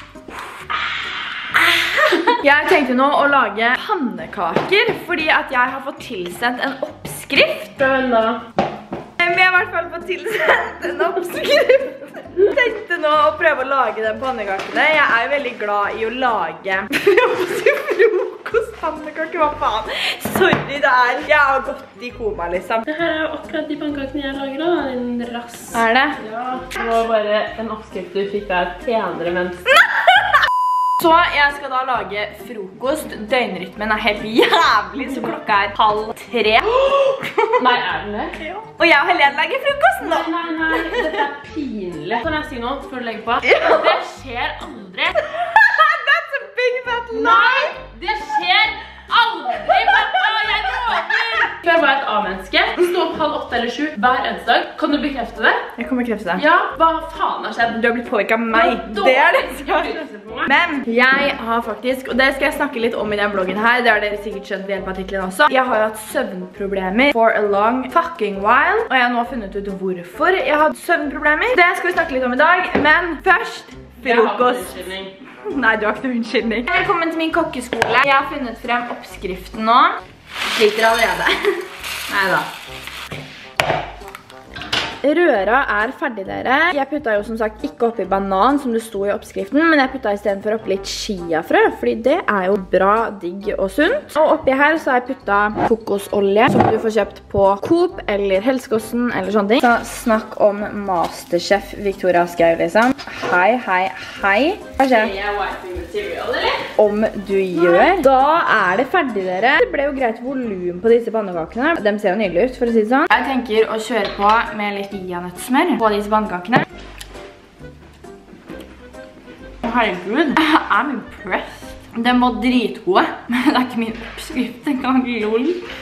Jeg tenkte nå å lage pannekaker, fordi at jeg har fått tilsendt en oppskrift. Prøv da. Jeg har i hvert fall fått tilsendt en oppskrift. Tenkte nå å prøve å lage den pannekakene. Jeg er jo veldig glad i å lage frokostpannekaker, hva faen? Sorry, det er, jeg har gått i koma liksom. Det her er jo akkurat de pannekakene jeg lager da, en rass. Er det? Ja, det var bare en oppskrift du fikk der penere mens. Så jeg skal da lage frokost. Døgnrytmen er helt jævlig, så klokka er halv tre. Nei, er den det? Og jeg og Helene lager frokost nå. Nei, nei, nei, dette er pinlig. Kan jeg si noe før du legger på? Det skjer aldri. That's a big fat lie. Nei, det skjer aldri, Jeg var et A-menneske. Stå opp halv åtte eller sju hver eneste dag. Kan du bekrefte det? Jeg kan bekrefte det. Ja, hva faen har skjedd? Du har blitt påvirket av meg. Det er det som har er Men jeg har faktisk, og det skal jeg snakke litt om i denne vloggen her, det har dere sikkert skjønt ved hjelp av artikkelen også. Jeg har hatt søvnproblemer for a long fucking while, og jeg har nå funnet ut hvorfor jeg har hatt søvnproblemer. Det skal vi snakke litt om i dag, men først frokost. Nei, du har ikke noen unnskyldning. Velkommen til min kokkeskole. Jeg har funnet frem oppskriften nå. Sliter allerede. Neida. Røra er ferdig, dere. Jeg putta jo som sagt ikke oppi banan, som det sto i oppskriften, men jeg putta i stedet for oppi litt chiafrø, fordi det er jo bra, digg og sunt. Og oppi her så har jeg putta kokosolje, som du får kjøpt på Coop eller Helsekosten eller sånne ting. Så snakk om Masterchef Victoria Skau, liksom. Hei, hei, hei. Hva skjer? Material, eller? om du gjør. Da er det ferdig, dere. Det ble jo greit volum på disse pannekakene. De ser jo nydelige ut, for å si det sånn. Jeg tenker å kjøre på med litt peanøttsmør på disse pannekakene. Herregud. I'm impressed. Den var dritgode, men det er ikke min oppskrift. engang, lol.